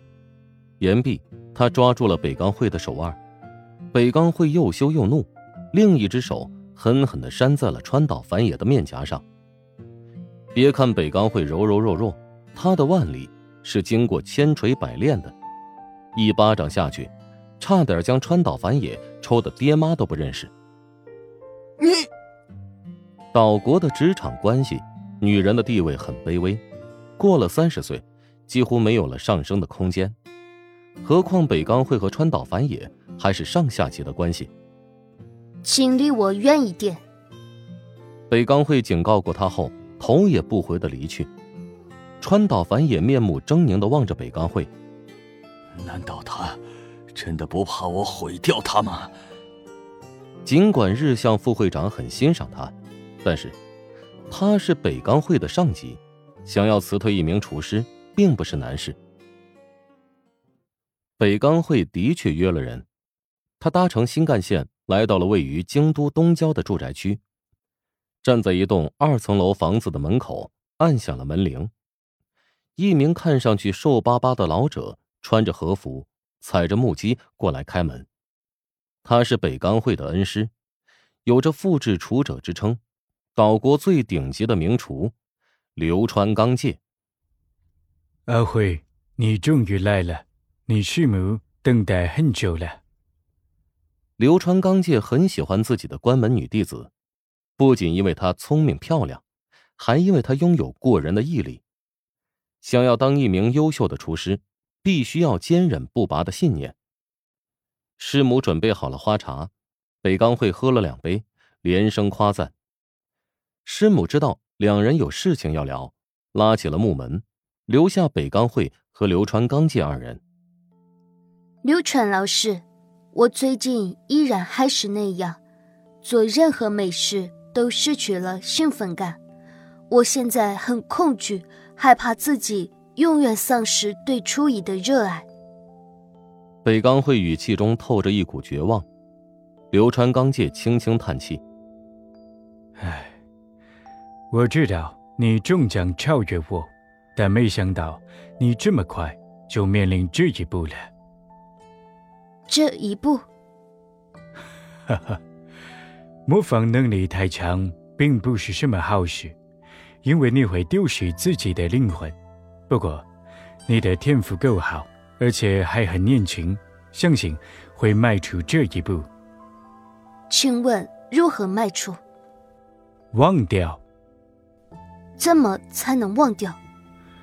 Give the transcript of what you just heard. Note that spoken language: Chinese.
言毕，他抓住了北冈会的手腕。北冈会又羞又怒，另一只手狠狠的扇在了川岛繁野的面颊上。别看北冈会柔柔弱弱，他的腕力是经过千锤百炼的。一巴掌下去，差点将川岛繁野抽的爹妈都不认识。你，岛国的职场关系，女人的地位很卑微。过了三十岁，几乎没有了上升的空间。何况北冈会和川岛繁野还是上下级的关系。请离我远一点。北冈会警告过他后，头也不回的离去。川岛繁野面目狰狞的望着北冈会。难道他真的不怕我毁掉他吗？尽管日向副会长很欣赏他，但是他是北冈会的上级。想要辞退一名厨师，并不是难事。北冈会的确约了人，他搭乘新干线来到了位于京都东郊的住宅区，站在一栋二层楼房子的门口，按响了门铃。一名看上去瘦巴巴的老者，穿着和服，踩着木屐过来开门。他是北冈会的恩师，有着复制厨者之称，岛国最顶级的名厨。流川刚介，阿辉，你终于来了，你师母等待很久了。流川刚介很喜欢自己的关门女弟子，不仅因为她聪明漂亮，还因为她拥有过人的毅力。想要当一名优秀的厨师，必须要坚韧不拔的信念。师母准备好了花茶，北冈会喝了两杯，连声夸赞。师母知道。两人有事情要聊，拉起了木门，留下北冈会和流川刚介二人。流川老师，我最近依然还是那样，做任何美事都失去了兴奋感。我现在很恐惧，害怕自己永远丧失对初一的热爱。北冈会语气中透着一股绝望，流川刚介轻轻叹气：“唉。”我知道你终将超越我，但没想到你这么快就面临这一步了。这一步，哈哈，模仿能力太强，并不是什么好事，因为你会丢失自己的灵魂。不过，你的天赋够好，而且还很年轻，相信会迈出这一步。请问如何迈出？忘掉。怎么才能忘掉？